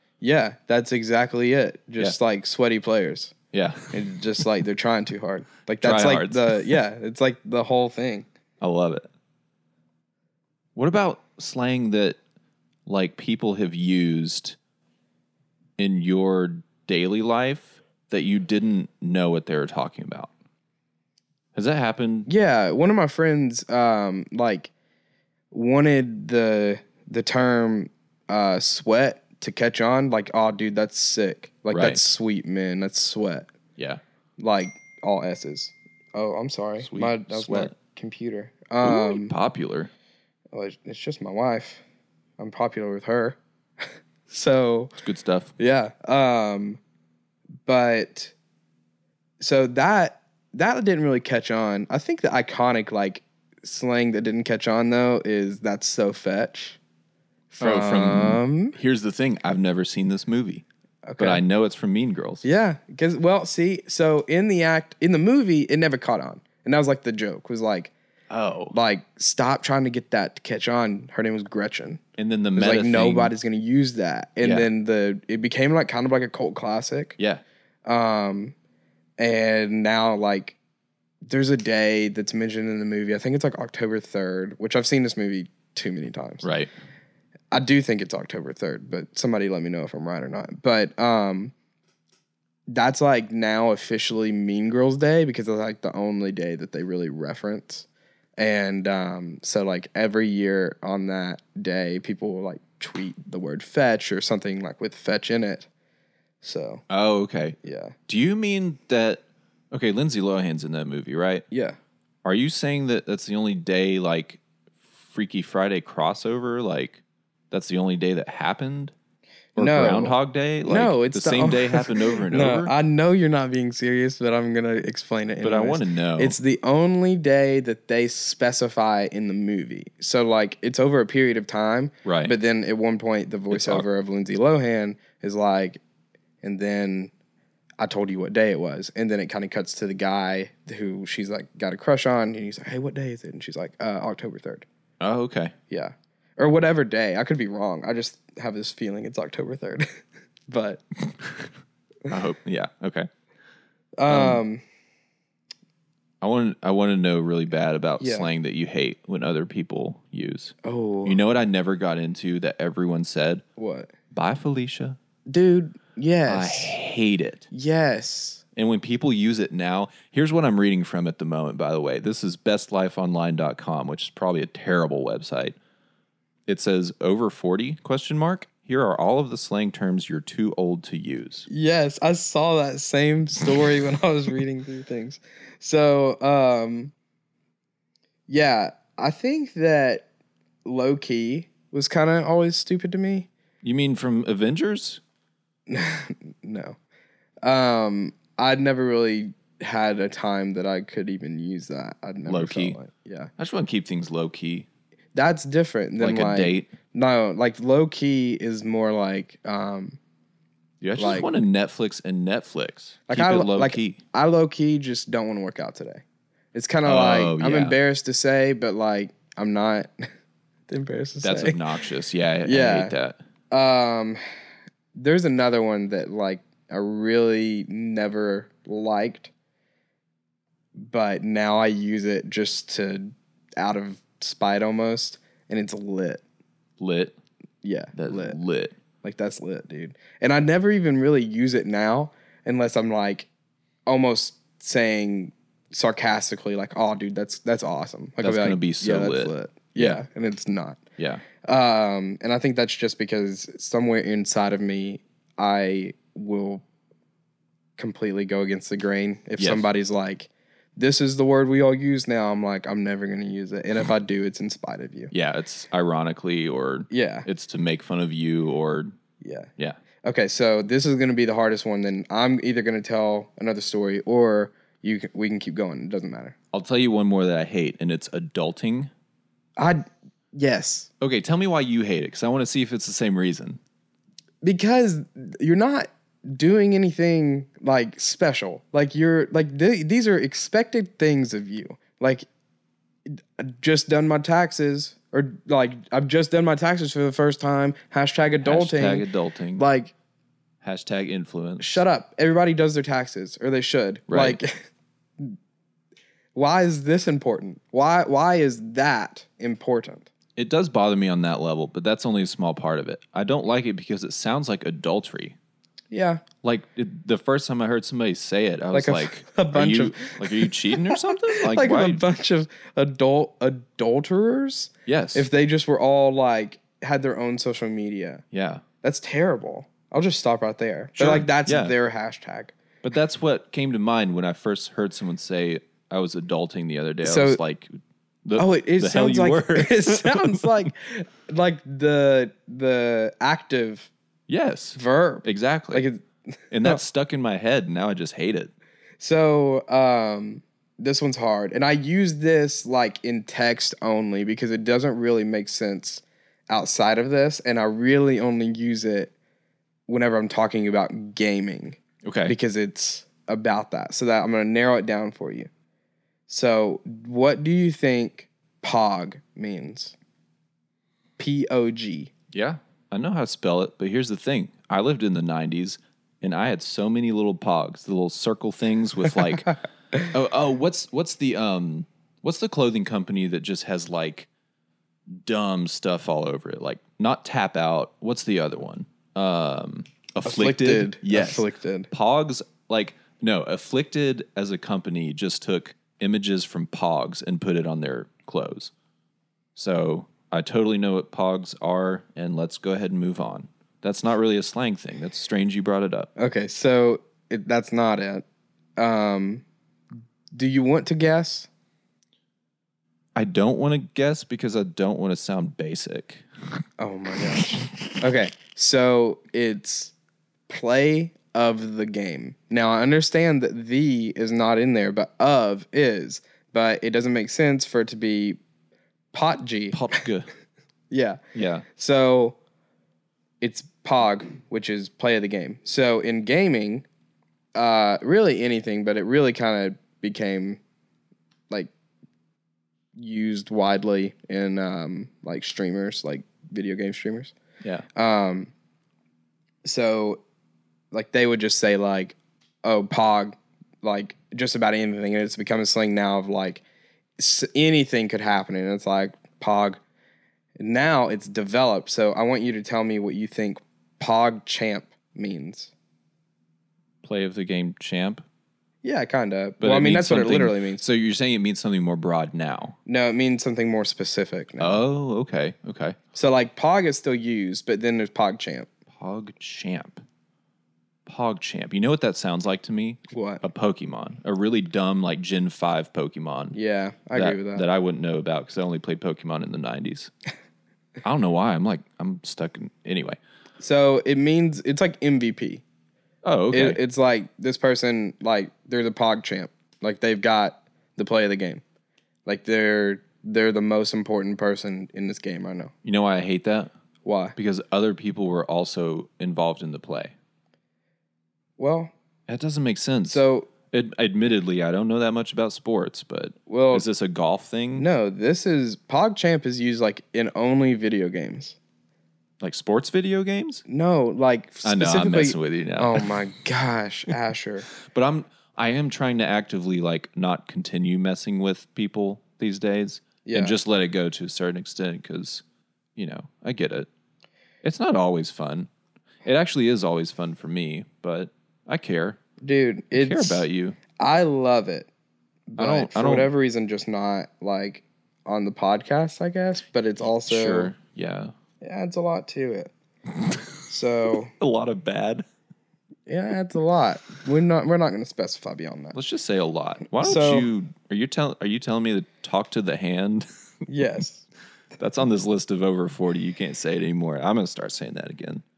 yeah. That's exactly it. Just like sweaty players. Yeah. and just like they're trying too hard. Like Try that's like hards. the yeah, it's like the whole thing. I love it. What about slang that like people have used in your daily life that you didn't know what they were talking about? Has that happened? Yeah, one of my friends um like wanted the the term uh sweat to catch on like oh dude that's sick. Like Right. that's sweet man, that's sweat. Yeah. Like all S's. Oh, I'm sorry. Sweet my that was sweat. my computer. Ooh, Um popular. well, it's- it's just my wife. I'm popular with her. so It's good stuff. Yeah. Um but so that that didn't really catch on. I think the iconic like slang that didn't catch on though is that's so fetch. Um, Oh, Uh, from- From- Here's the thing, I've never seen this movie, okay. but I know it's from Mean Girls. yeah, cuz well, see, so in the act in the movie it never caught on. And that was like the joke was like Oh. like stop trying to get that to catch on. Her name was Gretchen. And then the It was meta like thing- nobody's going to use that. And Yeah. then the it became like kind of like a cult classic. Yeah. Um, and now like there's a day that's mentioned in the movie. I think it's like October 3rd, which I've seen this movie too many times. Right. I do think it's October 3rd, but somebody let me know if I'm right or not. But um that's like now officially Mean Girls Day because it's like the only day that they really reference. And um so like every year on that day people will like tweet the word fetch or something like with fetch in it. So, Oh, okay. yeah. Do you mean that okay, Lindsay Lohan's in that movie, right? Yeah. Are you saying that that's the only day like Freaky Friday crossover? Like that's the only day that happened? Or No. Groundhog Day? Like, no, it's the, same o- day happened over and no, over. I know you're not being serious, but I'm gonna explain it. but I anyways. want to know. It's the only day that they specify in the movie. So like it's over a period of time, right. but then at one point the all- voiceover of Lindsay Lohan is like, and then I told you what day it was, and then it kind of cuts to the guy who she's like got a crush on, and he's like, hey, what day is it? And she's like, uh, October third. oh, okay. Yeah. Or whatever day. I could be wrong. I just have this feeling it's October 3rd. but I hope yeah, okay. um I want I want to know really bad about Yeah. slang that you hate when other people use. Oh, You know what I never got into that everyone said? what, Bye Felicia. dude? I Yes, hate it. yes. And when people use it now, here's what I'm reading from at the moment, by the way. This is bestlifeonline.com, which is probably a terrible website. It says over 40 question mark. Here are all of the slang terms you're too old to use. Yes, I saw that same story when I was reading through things. So, um, yeah, I think that low key was kind of always stupid to me. You mean from Avengers? no, um, I'd never really had a time that I could even use that. I'd never Low felt key. Like, yeah, I just want to keep things low key, that's different than like like, a date. No, like low key is more like um, Dude, I just like- want to Netflix and Netflix. Like keep I- it low like- key. I low key just don't want to work out today. It's kind of Oh, like I'm yeah. embarrassed to say, but like I'm not embarrassed to That's say. obnoxious. Yeah, I, I Yeah. hate that. um, there's another one that like I really never liked, but now I use it just to out of spite almost, and it's lit. Lit. Yeah, That's lit. lit. Like that's lit, dude. And I never even really use it now unless I'm like almost saying sarcastically, like, "Oh, dude, that's that's awesome." Like, I'll That's gonna like, be so lit." Yeah, Yeah. and it's not. Yeah. Um, and I think that's just because somewhere inside of me, I will completely go against the grain. If Yes. somebody's like, "This is the word we all use now," I'm like, "I'm never gonna use it," and if I do, it's in spite of you. Yeah. It's ironically or Yeah, it's to make fun of you or yeah. yeah. Okay, so this is going to be the hardest one. Then I'm either going to tell another story or you can, we can keep going. It doesn't matter. I'll tell you one more that I hate, and it's adulting. I yes, Okay, tell me why you hate it, because I want to see if it's the same reason. because you're not doing anything like special. Like you're like th- these are expected things of you. Like I just done my taxes or like I've just done my taxes for the first time. Hashtag adulting. Hashtag adulting. like Hashtag influence. Shut up. Everybody does their taxes, or they should. Right. Like, why is this important? Why why is that important? It does bother me on that level, but that's only a small part of it. I don't like it because it sounds like adultery. Yeah. Like it, the first time I heard somebody say it, I was Like a- like, a "Are bunch you- of- like, are you cheating or something?" Like, Like, why? a bunch of adult adulterers, yes, if they just were all like had their own social media. yeah. That's terrible. I'll just stop right there. They're Sure. like that's Yeah. their hashtag. But that's what came to mind when I first heard someone say I was adulting the other day. So- I was like, the, Oh, it, it the hell sounds you like were. it sounds like like the the active yes, verb. exactly. Like it, and that's stuck in my head. and Now I just hate it. So um, this one's hard, and I use this like in text only because it doesn't really make sense outside of this, and I really only use it whenever I'm talking about gaming Okay. because it's about that. So that I'm gonna narrow it down for you. So what do you think POG means? P O G. Yeah, I know how to spell it, but here's the thing. I lived in the 90s and I had so many little pogs, the little circle things with like oh, oh, what's what's the um what's the clothing company that just has like dumb stuff all over it? Like not tap out. What's the other one? Um afflicted. Yes. Afflicted. Pogs like no, afflicted as a company just took images from pogs and put it on their clothes. So I totally know what pogs are, and let's go ahead and move on. That's not really a slang thing. That's strange you brought it up. Okay, so it, that's not it. Um, do you want to guess? I don't want to guess because I don't want to sound basic. Oh my gosh. Okay, so it's play of the game. Now I understand that the is not in there, but of is. But it doesn't make sense for it to be potg. Potga. Yeah. yeah. So it's POG, which is play of the game. So in gaming, uh, really anything, but it really kind of became like used widely in um, like streamers, like video game streamers. Yeah. Um, so like they would just say like, oh POG, like just about anything, and it's become a sling now of like s- anything could happen, and it's like POG. Now it's developed, so I want you to tell me what you think POG champ means. Play of the game champ. Yeah, kind of. But Well, it I mean means that's what it something- literally means. So you're saying it means something more broad now. No, it means something more specific. Now. Oh, okay. Okay. So like POG is still used, but then there's POG champ. Pog champ. Pog champ. You know what that sounds like to me? What? a Pokemon, a really dumb like Gen Five Pokemon. Yeah, I that, agree with that I wouldn't know about because I only played Pokemon in the '90s. I don't know why. I'm like I'm stuck in anyway. So it means it's like MVP. Oh, okay. It, it's like this person, like they're the pog champ. Like they've got the play of the game. Like they're they're the most important person in this game right now. you know why I hate that? Why? Because other people were also involved in the play. Well, That doesn't make sense. so Ad- admittedly, I don't know that much about sports, but well, is this a golf thing? no. This is pog champ is used like in only video games. Like sports video games? No, like I know I'm specifically. messing with you now, oh my gosh, Asher. but I'm I am trying to actively like not continue messing with people these days. Yeah. and just let it go to a certain extent because you know i get it it's not always fun it actually is always fun for me but i care Dude, I care it's about you I love it. But don't- for I don't- whatever reason, just not like on the podcast, I guess. But it's also sure yeah it adds a lot to it. so a lot of bad yeah, it adds a lot. We're not we're not going to specify beyond that. let's just say a lot why don't So- you are you telling are you telling me to talk to the hand yes, that's on this list of over 40 you can't say it anymore i'm gonna start saying that again